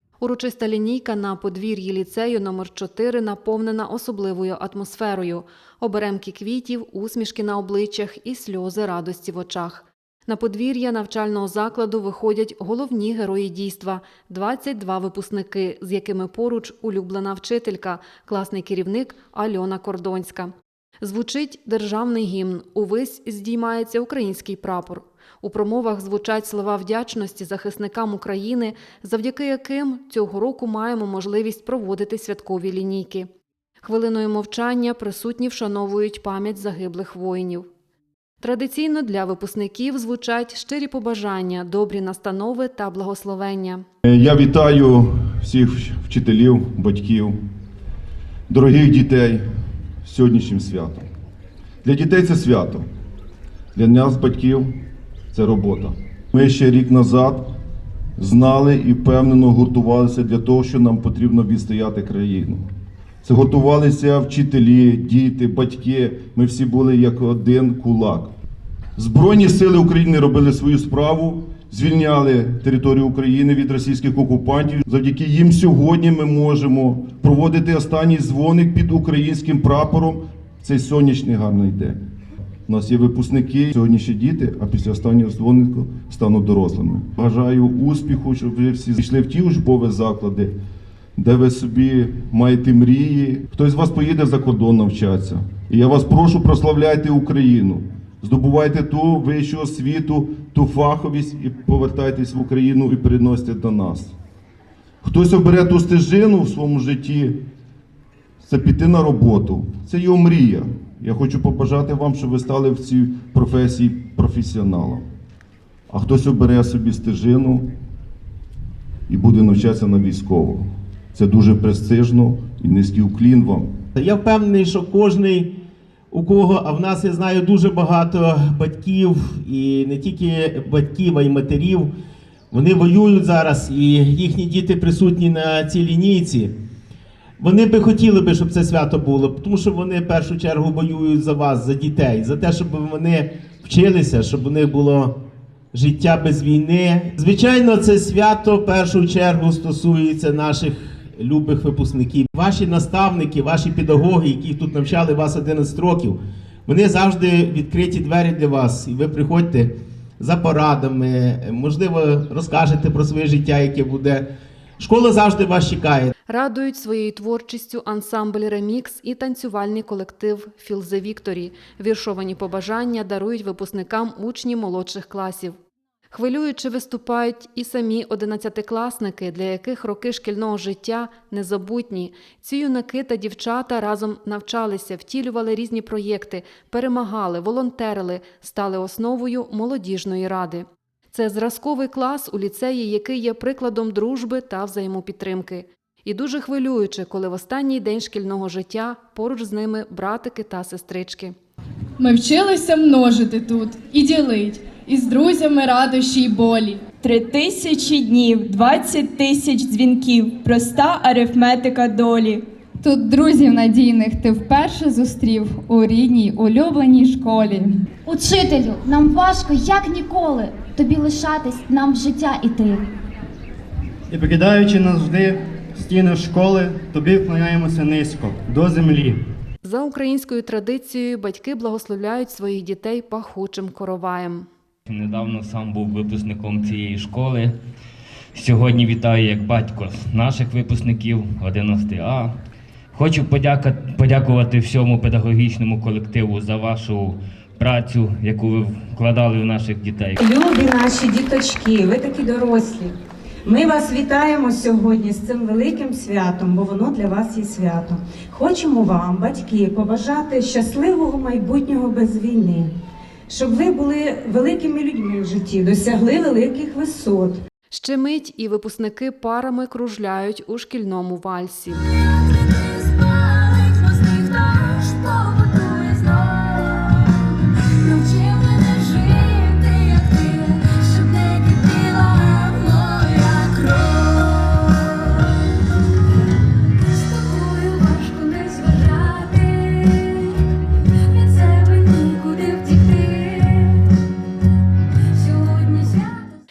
Урочиста лінійка на подвір'ї ліцею номер 4 наповнена особливою атмосферою: оберемки квітів, усмішки на обличчях і сльози радості в очах. На подвір'я навчального закладу виходять головні герої дійства 22 випускники, з якими поруч улюблена вчителька, класний керівник Альона Кордонська. Звучить державний гімн, увесь здіймається український прапор. У промовах звучать слова вдячності захисникам України, завдяки яким цього року маємо можливість проводити святкові лінійки. Хвилиною мовчання присутні вшановують пам'ять загиблих воїнів. Традиційно для випускників звучать щирі побажання, добрі настанови та благословення. Я вітаю всіх вчителів, батьків, дорогих дітей з сьогоднішнім святом. Для дітей це свято, для нас, батьків, це робота. Ми ще рік назад знали і впевнено гуртувалися для того, що нам потрібно відстояти країну. Це готувалися вчителі, діти, батьки. Ми всі були як один кулак. Збройні сили України робили свою справу, звільняли територію України від російських окупантів. Завдяки їм сьогодні ми можемо проводити останній дзвоник під українським прапором цей сонячний гарний день. У нас є випускники, сьогодні ще діти, а після останнього дзвонику стануть дорослими. Бажаю успіху, щоб ви всі зійшли в ті учбові заклади, де ви собі маєте мрії. Хтось з вас поїде за кордон навчатися. І я вас прошу, прославляйте Україну. Здобувайте ту вищу освіту, ту фаховість і повертайтесь в Україну і переносите до нас. Хтось обере ту стежину в своєму житті, це піти на роботу. Це його мрія. Я хочу побажати вам, щоб ви стали в цій професії професіоналом. А хтось обере собі стежину і буде навчатися на військового. Це дуже престижно і низький уклін вам. Я впевнений, що кожний, у кого, а в нас я знаю дуже багато батьків, і не тільки батьків, а й матерів. Вони воюють зараз, і їхні діти присутні на цій лінійці. Вони би хотіли би, щоб це свято було, тому що вони в першу чергу воюють за вас, за дітей, за те, щоб вони вчилися, щоб у них було життя без війни. Звичайно, це свято в першу чергу стосується наших любих випускників. Ваші наставники, ваші педагоги, які тут навчали вас 11 років, вони завжди відкриті двері для вас, і ви приходьте за порадами, можливо, розкажете про своє життя, яке буде. Школа завжди вас чекає. Радують своєю творчістю ансамбль Ремікс і танцювальний колектив Філзе Вікторі. Віршовані побажання дарують випускникам учні молодших класів. Хвилюючи виступають і самі одинадцятикласники, для яких роки шкільного життя незабутні. Ці юнаки та дівчата разом навчалися, втілювали різні проєкти, перемагали, волонтерили, стали основою молодіжної ради. Це зразковий клас у ліцеї, який є прикладом дружби та взаємопідтримки. І дуже хвилююче, коли в останній день шкільного життя поруч з ними братики та сестрички. Ми вчилися множити тут і ділить, і з друзями радощі й болі. Три тисячі днів, двадцять тисяч дзвінків, проста арифметика долі. Тут друзів надійних ти вперше зустрів у рідній улюбленій школі. Учителю, нам важко, як ніколи, тобі лишатись, нам в життя іти. І покидаючи назавжди стіни школи, тобі вклоняємося низько до землі. За українською традицією батьки благословляють своїх дітей пахучим короваєм. Недавно сам був випускником цієї школи. Сьогодні вітаю як батько наших випускників 11А. Хочу подяка, подякувати всьому педагогічному колективу за вашу працю, яку ви вкладали в наших дітей. Любі наші діточки, ви такі дорослі. Ми вас вітаємо сьогодні з цим великим святом, бо воно для вас є свято. Хочемо вам, батьки, побажати щасливого майбутнього без війни, щоб ви були великими людьми в житті, досягли великих висот. Ще мить і випускники парами кружляють у шкільному вальсі.